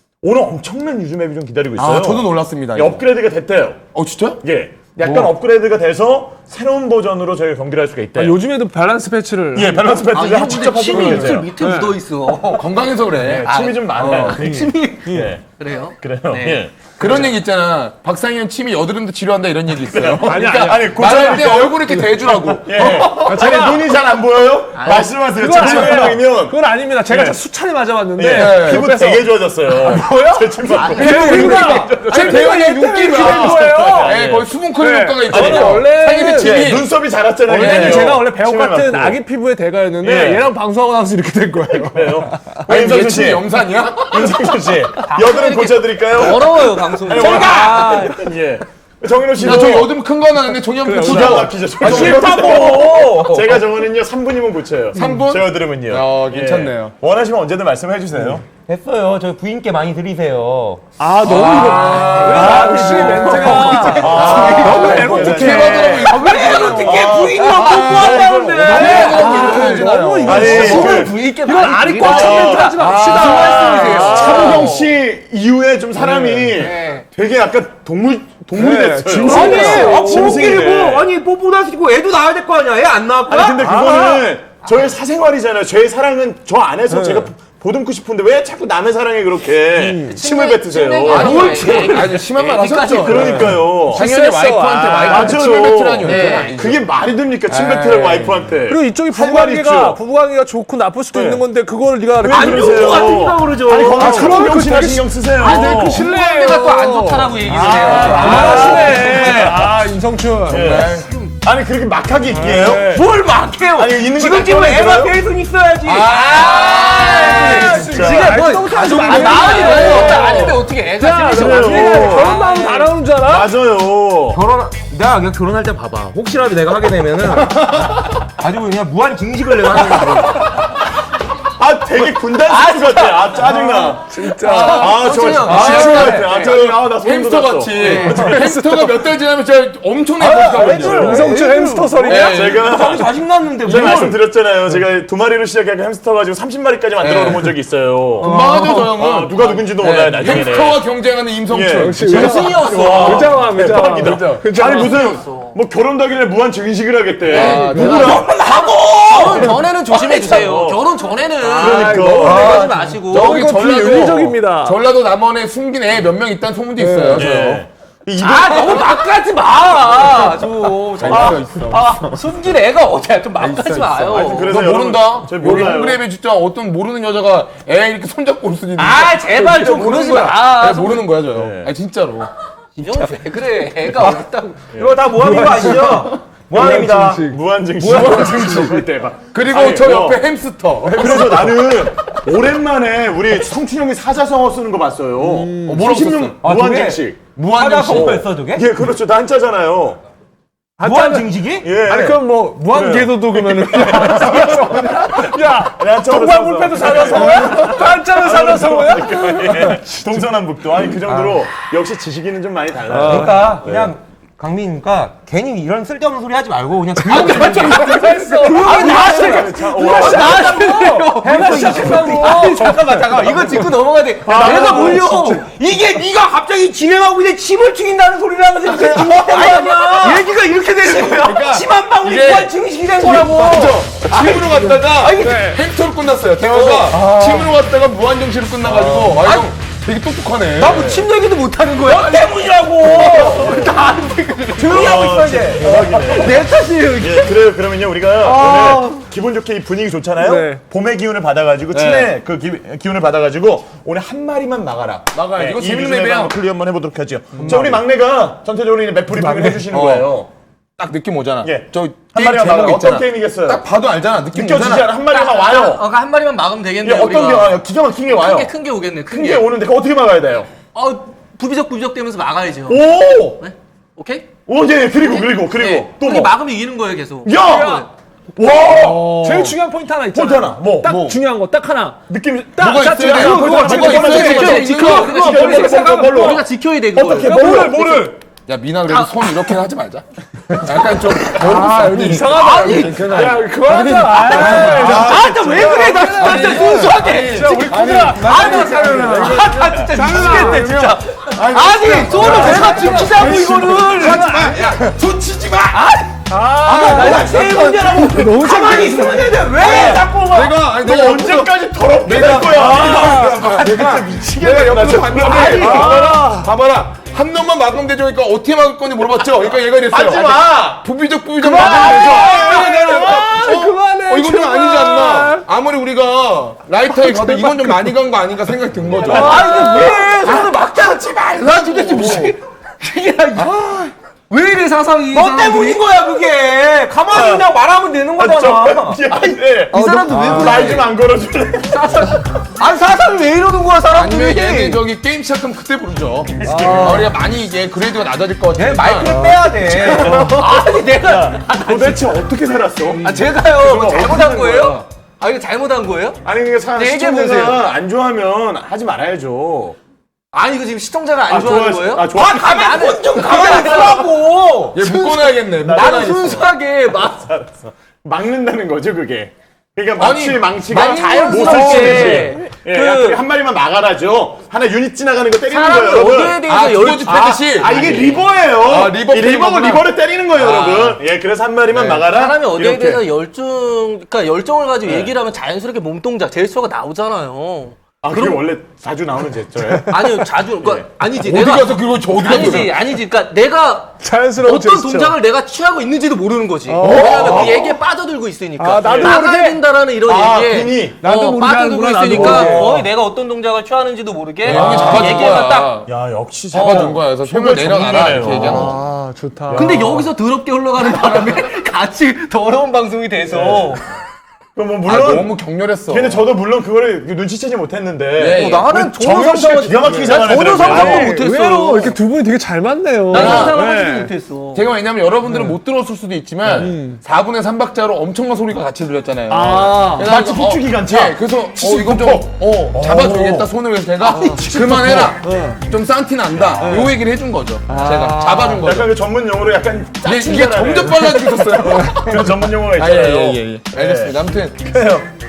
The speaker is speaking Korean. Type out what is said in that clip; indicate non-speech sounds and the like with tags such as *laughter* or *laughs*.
오늘 엄청난 유즈맵이 좀 기다리고 있어요. 아, 저도 놀랐습니다. 예, 이거. 업그레이드가 됐대요. 어, 진짜? 예, 약간 뭐? 업그레이드가 돼서 새로운 버전으로 저희가 경기를 할 수가 아, 있대요. 요즘에도 밸런스 패치를. 예, 밸런스 아, 배틀을 형 직접 근데 하시고 침이. 이틀 밑에 묻어 있어. *laughs* 건강해서 그래. 예, 침이 좀 많아요. 침이 예, 그래요? 그래요. 네. 예. 그런 얘기 있잖아. 박상현 침이 여드름도 치료한다 이런 얘기 있어요. 아니, 그러니까 아니, 아니, 말할 때. 얼굴 이렇게 대주라고. *laughs* 예. 제가 눈이 잘 안 보여요? 말씀하세요. 제. 친구형이면 그건 아닙니다. 제가 예. 진짜 수차례 맞아봤는데. 예, 피부 옆에서 되게 좋아졌어요. 뭐요? 제 친구. 그러니까 제 배우의 눈길이 된 거예요. 예, 거의 수분 크림 네. 효과가 아니, 있잖아요. 원래는 상현이 예, 침이 눈썹이 자랐잖아요. 원래는 예. 제가 원래 배우 같은. 아기 피부의 대가였는데 예. 얘랑 방송하고 나서 이렇게 된 거예요. 아, 아니, 예침이 씨. 염산이야? 임성준 씨. 여드름 고쳐드릴까요? 어려워요, 방송이. 아, 예. 정인호 씨도 나저 여드름 큰거 하는데 정현 그 기가 막히죠. 아, 싫다고. *laughs* 제가 정원은요 3분이면 고쳐요. 3분? 제 여드름은요. 야, 괜찮네요. 예. 원하시면 언제든 말씀해 주세요. 됐어요 저 부인께 많이 드리세요 아, 너무 이거. 아, 혹시 멘트가. 너무 에로틱해. 이거. 어떻게 부인만 아, 뽀뽀한다는데 너무 이거. 진짜 그- 부위께 이건 알이 꽉찬 멘트 하지 맙시다. 차무경 씨 이후에 좀 사람이 되게 약간 동물 동물이 네, 됐어요. 아니 아. 부모끼리고 아니 뽀뽀 나시고 애도 낳아야 될 거 아니야 애 안 낳았구나? 아니 근데 그거는 저의 사생활이잖아요. 저의 사랑은 저 안에서 제가 보듬고 싶은데 왜 자꾸 남의 사랑에 그렇게 침을 뱉으세요? 아니, 뭘 아니, 심한 말 애기까지 하셨죠? 그러니까요. 당연히 실수했어. 와이프한테 아, 와이프한테 맞아요. 침을 뱉으라니. 네. 아니죠. 그게 말이 됩니까? 침 뱉으라고 와이프한테. 그리고 이쪽이 할 말이 부부관계가 있죠. 부부관계가 좋고 나쁠 수도 네. 있는 건데 그걸 네가 이렇게 안 좋은 것 같으니까 그러죠. 아니 거기 아, 그러면 되게 신경 쓰세요. 그 실례 내가 또 안 좋다라고 얘기를 해요. 그만하시네. 아, 임성춘. 예. 아니 그렇게 막하게 있게요? 네. 뭘 막해요 아니 있는 거 지금쯤은 다 애가? 배에서 있어야지 아, 진짜. 지금 뭐 아, 나은이 너무 없다. 아닌데 어떻게 애가. 나중에 결혼 마음 다 나오는 줄 알아? 맞아요. 결혼 내가 그냥 결혼할 때 봐봐 혹시라도 내가 하게 되면은 *laughs* 가지고 그냥 무한 증식을 내가 하는 거야. 아 되게 군단 같아. 아 짜증나. 진짜. 아저 성춘형. 아, 지출 같아. 아, 저, 아, 나 소름 햄스터 돋았어. 같이. 햄스터가 몇 달 지나면 진짜 엄청나게 커지거든요. 이성춘 햄스터 설이냐? 네. 제가 자식 낳는데 제가 뭘. 말씀드렸잖아요. 제가 두 마리로 시작해서 햄스터 가지고 30마리까지 만들어 놓은 적이 있어요. 금방하죠, 저 아, 형은. 누가 누군지도 몰라요, 나중에는. 햄스터와 경쟁하는 임성춘. 예. 의장아, 의장. 대박이다. 아니 무슨 뭐 결혼도 하길래 무한 증식을 하겠대. 아, 누구랑? 결혼 전에는 조심해 주세요. 결혼 전에는 그러니까. 하지 마시고. 저기 이거 전라도 비윤리적입니다. 전라도 남원에 숨긴 애 몇 명 있다는 소문도 있어요. 저 형. 예. 이거 아 너무 막 가지 마. *laughs* 좀. 있어. 아 숨긴 애가 어디야? 좀 막 가지 마요. 그래서 너 여러분, 모른다. 저 여기 몰라요. 홈그랩에 진짜 어떤 모르는 여자가 애 이렇게 손잡고 올 수도 있는데. 아 제발 좀 모르는 그러지 거야. 마. 네, 모르는 거야 저 형. 네. 아니 진짜로. 이형 왜 그래? 애가 어딨다고. 이거 다 모함인 거 아시죠? 모함입니다. 무한 증식. 무한 증식. 대박. 그리고 아니, 저 뭐. 옆에 햄스터. 그래서 나는 오랜만에 우리 성춘 형이 사자성어 쓰는 거 봤어요. 어, 뭐라고 30년 썼어? 아, 무한 저게? 증식. 무한 하다 정신. 성공했어 저게? 예, 그렇죠. 단자잖아요. 무한 증식이? 예. 아니 그럼 뭐 무한 그래. 궤도도 그러면은 *laughs* 야 야, 정말 불패도 사자성어야? 단자는 사자성어야? 예. 동서남북도. 아니 그 정도로 역시 지식인은 좀 많이 달라요. 그러니까 그냥 강민이니까 괜히 이런 쓸데없는 소리 하지 말고 그냥 아니 잠깐만 잠깐만. 이거 짚고 넘어가야 돼. 내가 몰려. 이게 네가 갑자기 진행하고 있는데 침을 튀긴다는 소리를 하면서 이렇게 거 아니야? 얘기가 이렇게 되는 거야. 침한 방울이 무한 증식이 된 거라고. 침으로 갔다가 햄스터로 끝났어요. 대화가 침으로 갔다가 무한 정신으로 끝나가지고 아. 형 되게 똑똑하네. 나뭐 침 얘기도 못 하는 거야? 너 때문이라고. *laughs* 나한테 조용히 하고 있어 이제. 내 탓이에요. 예, 그래요. 그러면요 우리가 오늘 기분 좋게 이 분위기 좋잖아요. 네. 봄의 기운을 받아가지고 춘의 그 기, 기운을 받아가지고 오늘 한 마리만 막아라. 막아요. 이거 이 재밌는 맵이야. 한번 클리어 한번 해보도록 하죠. 자 우리 막내가 전체적으로 이제 맵 브리핑을 해주시는 어. 거예요. 딱 느낌 오잖아. 예. 저 한 게임 마리만 제목 막아라. 있잖아. 어떤 게임이겠어요? 딱 봐도 알잖아. 느낌 느껴지지 오잖아. 않아? 한 마리만 와요. 어, 한 마리만 막으면 예, 되겠네. 어떤 게. 와요? 기가 막힌 게 와요. 큰게 큰 게 오겠네. 큰 큰 게 게. 오는데 그거 어떻게 막아야 돼요? 어 부비적 부비적 되면서 막아야죠. 오! 네? 오케이? 오, 예, 그리고, 그리고, 그리고. 네. 또 그게 뭐? 막으면 이기는 거예요 계속. 야! 와! 제일 중요한 포인트 하나 있잖아. 포인트 하나. 뭐? 딱 뭐? 중요한 거 딱 하나. 느낌, 딱 뭐가 딱 있어야 중요한 돼요? 거, 뭐가 그거, 뭐가 그거, 있어야 그거, 돼요? 지켜, 지켜. 그거, 지켜. 그거, 그거, 그거, 그거. 우리가 지켜야 돼 그걸. 어떻게, 그거 뭐를, 뭐를? 야 미나 그래도 손 이렇게 하지 말자. 약간 좀 아, 여기 이상하다. 야, 그만하자. 아, 나왜 그래? 나 진짜 순수하게. 야, 우리 쿠드라. 아, 나 진짜 미치겠네, 진짜. 아니, 손을 내가 지키자고, 이거를. 손 치지 마. 내가 제일 문제라고. 너무 가만히 있으면 되는데 왜 자꾸 막. 내가 아니 너 내가 언제까지 더럽게 될 거야? 내가 내가 옆에서 봤는데 봐봐라 봐봐라 한 놈만 막으면 되죠 그러니까 어떻게 막을 건지 물어봤죠 그러니까 얘가 이랬어요 하지 마! 부비적 부비적 막으면 되죠 어, 그만해, 어, 이건 좀 제발. 아니지 않나 아무리 우리가 라이터에 가도 이건 좀 많이 간 거 아닌가 생각이 든 거죠 아니, 왜 손을 막 잡지 말라, 도대체 무슨. 이게 아, 왜 이래, 사상이. 너 때문인 거야 그게. 가만히 그냥 말하면 되는 거잖아. 미안해. 이 사람도 왜 그래? 말좀 안 걸어줄래? 아니 사람이 왜 이러는 거야 아니면 얘네 사람들이. 저기 게임 시작하면 그때 부르죠 아, 우리가 많이 이게 그레이드가 낮아질 것 같아 마이크를 빼야 돼. 아니, 내가. 도대체 어떻게 살았어? 아, 제가요. 뭐 잘못한 거예요? 아, 이거 잘못한 거예요? 아니, 그게 사, 네, 얘기해보세요. 시청자가 안 좋아하면 하지 말아야죠. 아니, 이거 지금 시청자가 안 아, 좋아하는 좋아하시- 거예요? 아, 좋아. 아, 가만히 좀 가만히 있으라고. 얘 묶어놔야겠네 나는 묶어놔야겠어 순수하게 막. 막는다는 거죠, 그게. 그러니까 아니, 망치, 망치가 막는 못을 거지. 치듯이. 예, 그- 그, 한 마리만 막아라죠. 하나 유닛 지나가는 거 때리는 거예요, 사람이 여러분. 어디에 대해서 아열 두더지 패듯이 아, 이게 리버예요. 아, 리버 이 리버가 플레이구나. 리버를 때리는 거예요, 여러분. 예, 그래서 한 마리만 네. 막아라. 사람이 어디에 이렇게. 대해서 열중, 그러니까 열정을 가지고 얘기를 하면 자연스럽게 몸동작, 제스처가 나오잖아요. 아, 그게 원래 자주 나오는 제스처예요? *laughs* 아니요, 자주, 그러니까 아니지. 어디 내가 가서 그거 저 어디 가서 아니지, 아니지. 그러니까 내가 자연스러운 어떤 제스처. 동작을 내가 취하고 있는지도 모르는 거지. 왜냐면 그 얘기에 빠져들고 있으니까. 아, 나도 나가야 모르게. 된다라는 이런 아, 얘기에 괜히. 나도 어, 모르게 빠져들고 하는구나, 나도 있으니까 모르게. 거의 내가 어떤 동작을 취하는지도 모르게 형이 잡아준 얘기해서 딱. 거야 야, 역시 잡아준 거야 그래서 손을 내려놔라 이렇게 얘기하는 거지 아, 좋다. 근데 여기서 더럽게 흘러가는 *laughs* 바람에 같이 더러운 방송이 돼서 그럼 뭐 아, 물론 너무 격렬했어. 근데 저도 물론 그거를 눈치채지 못했는데 예, 예. 나는 정현 씨가 기가 막히게 잡아내더라고요. 전혀 상상도 못했어. 의외로 이렇게 두 분이 되게 잘 맞네요. 난 아, 상상을 네. 하지도 못했어. 제가 왜냐면 여러분들은 못 들었을 수도 있지만 4분의 3박자로 엄청난 소리가 같이 들렸잖아요. 아. 그래서 마치 어, 폭주기관차. 예, 그래서 어 이건 좀 어, 잡아줘야겠다 손을 해서 제가 그만해라. 좀 싼티 난다. 요 얘기를 해준 거죠. 제가 잡아준 거죠. 약간 그 전문 용어로 약간 이게. 점점 빨라지고 있었어요. *laughs* 그런 전문 용어가 아, 있잖아요. 예, 예, 예. 알겠습니다. 아무튼